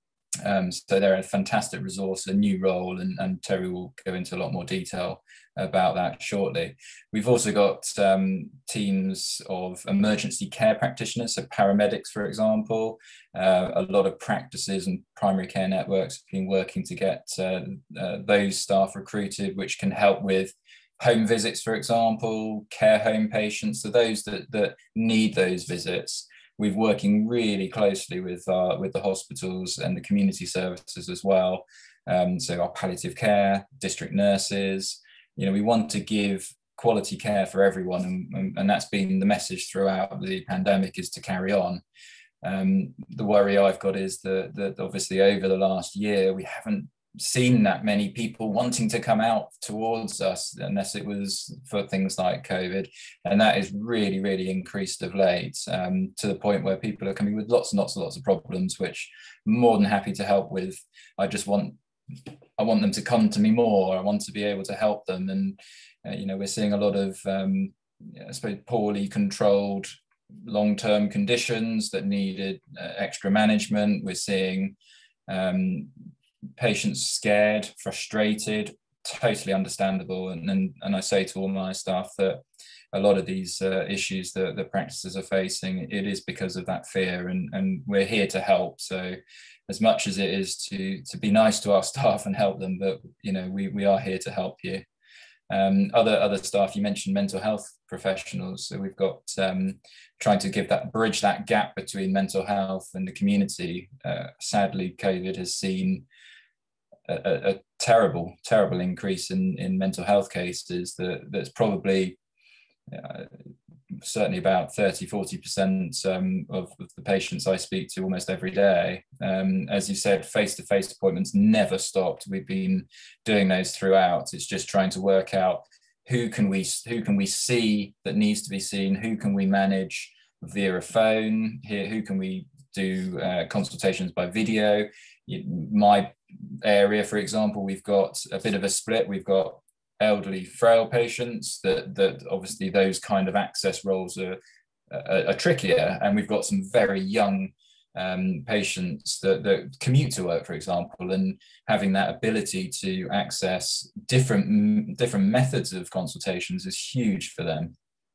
Um, so they're a fantastic resource, a new role, and, and, Terry will go into a lot more detail about that shortly. We've also got um, teams of emergency care practitioners, so paramedics, for example. Uh, a lot of practices and primary care networks have been working to get uh, uh, those staff recruited, which can help with home visits, for example, care home patients, so those that, that need those visits we're working really closely with uh, with the hospitals and the community services as well. Um, so our palliative care, district nurses, you know, we want to give quality care for everyone, and, and, and that's been the message throughout the pandemic is to carry on. Um, the worry I've got is that, that obviously over the last year we haven't seen that many people wanting to come out towards us unless it was for things like COVID. And that is really, really increased of late um, to the point where people are coming with lots and lots and lots of problems, which I'm more than happy to help with. I just want I want them to come to me more. I want to be able to help them. And, uh, you know, we're seeing a lot of, um, I suppose, poorly controlled long-term conditions that needed uh, extra management. We're seeing um, patients scared, frustrated, totally understandable. And, and, and I say to all my staff that a lot of these uh, issues that the practices are facing, it is because of that fear, and, and we're here to help. So, as much as it is to to be nice to our staff and help them, but you know, we we are here to help you. Um, other other staff, you mentioned mental health professionals. So we've got um, trying to give that bridge that gap between mental health and the community. Uh, sadly, COVID has seen a, a, terrible, terrible increase in, in mental health cases that, that's probably uh, certainly about 30, 40% um, of, of, the patients I speak to almost every day. Um, as you said, face-to-face appointments never stopped. We've been doing those throughout. It's just trying to work out who can we who can we see that needs to be seen, who can we manage via a phone, here who can we do uh, consultations by video. My area, for example, we've got a bit of a split. We've got elderly, frail patients that that obviously those kind of access roles are, are, are trickier, and we've got some very young um, patients that, that commute to work, for example, and having that ability to access different different methods of consultations is huge for them.